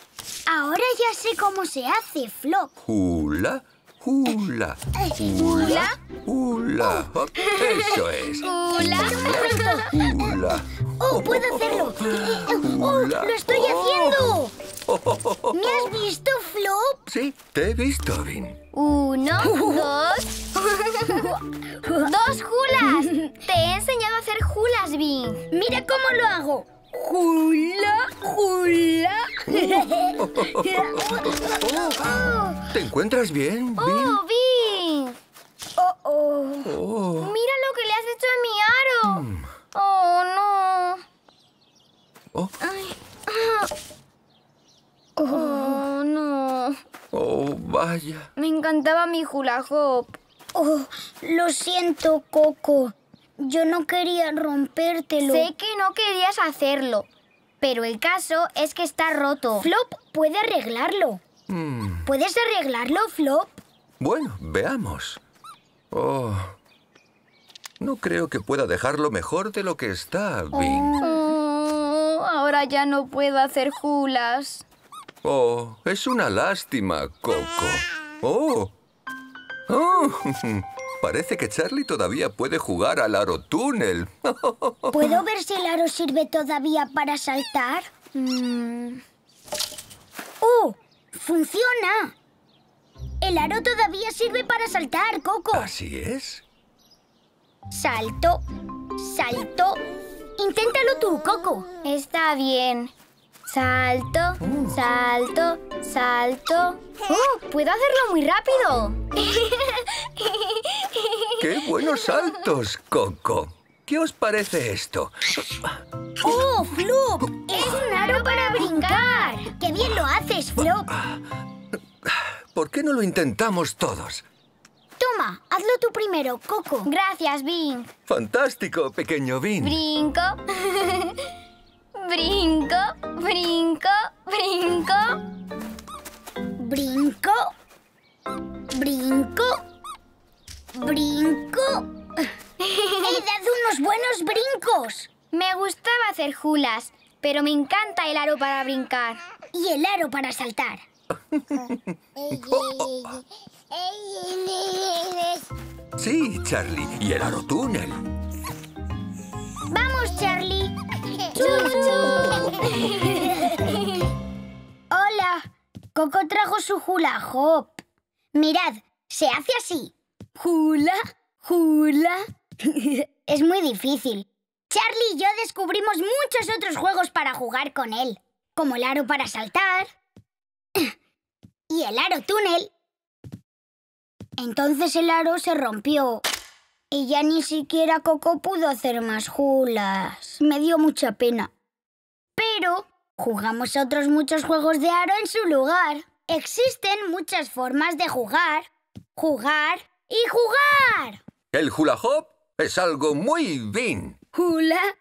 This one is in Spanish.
Ahora ya sé cómo se hace, Flop. Hula, hula, hula, hula. Eso es. Hula. Hula. ¡Oh, puedo hacerlo! ¡Oh, lo estoy haciendo! Oh, oh, oh, oh. ¿Me has visto, Flop? Sí, te he visto, Bing. Uno, dos. ¡Dos hulas! Te he enseñado a hacer hulas, Bing. Mira cómo lo hago. Hula, hula. ¿Te encuentras bien, Vin? ¡Oh, Bing! Oh, oh. Oh, ¡Mira lo que le has hecho a mi aro! ¡Oh, no! oh, Ay, ah. ¡Oh, no! oh, vaya. Me encantaba mi hula hoop. Oh, lo siento, Coco. Yo no quería rompértelo. Sé que no querías hacerlo, pero el caso es que está roto. Flop puede arreglarlo. Mm, ¿Puedes arreglarlo, Flop? Bueno, veamos. Oh. No creo que pueda dejarlo mejor de lo que está, Vin. Oh, ahora ya no puedo hacer hulas. Oh, es una lástima, Coco. Oh. Oh. Parece que Charlie todavía puede jugar al aerotúnel. ¿Puedo ver si el aro sirve todavía para saltar? Mm, ¡Oh! ¡Funciona! El aro todavía sirve para saltar, Coco. ¿Así es? Salto, salto. Inténtalo tú, Coco. está bien. Salto, salto, salto. ¡Oh! ¡Puedo hacerlo muy rápido! ¡Qué buenos saltos, Coco! ¿Qué os parece esto? ¡Oh, Flop! ¡Es un aro para brincar! ¡Qué bien lo haces, Flop! ¿Por qué no lo intentamos todos? Toma, hazlo tú primero, Coco. Gracias, Bing. Fantástico, pequeño Vin. Brinco. brinco, brinco, brinco. Brinco, brinco, brinco. He dado unos buenos brincos. Me gustaba hacer hulas, pero me encanta el aro para brincar. Y el aro para saltar. Sí, Charlie. Y el aerotúnel. ¡Vamos, Charlie! ¡Hola! Coco trajo su hula hop. Mirad, se hace así. Hula, hula. es muy difícil. Charlie y yo descubrimos muchos otros juegos para jugar con él, como el aro para saltar y el aro túnel. Entonces el aro se rompió y ya ni siquiera Coco pudo hacer más hulas. Me dio mucha pena. Pero jugamos otros muchos juegos de aro en su lugar. Existen muchas formas de jugar, jugar y jugar. El hula hop es algo muy Vin. Hula,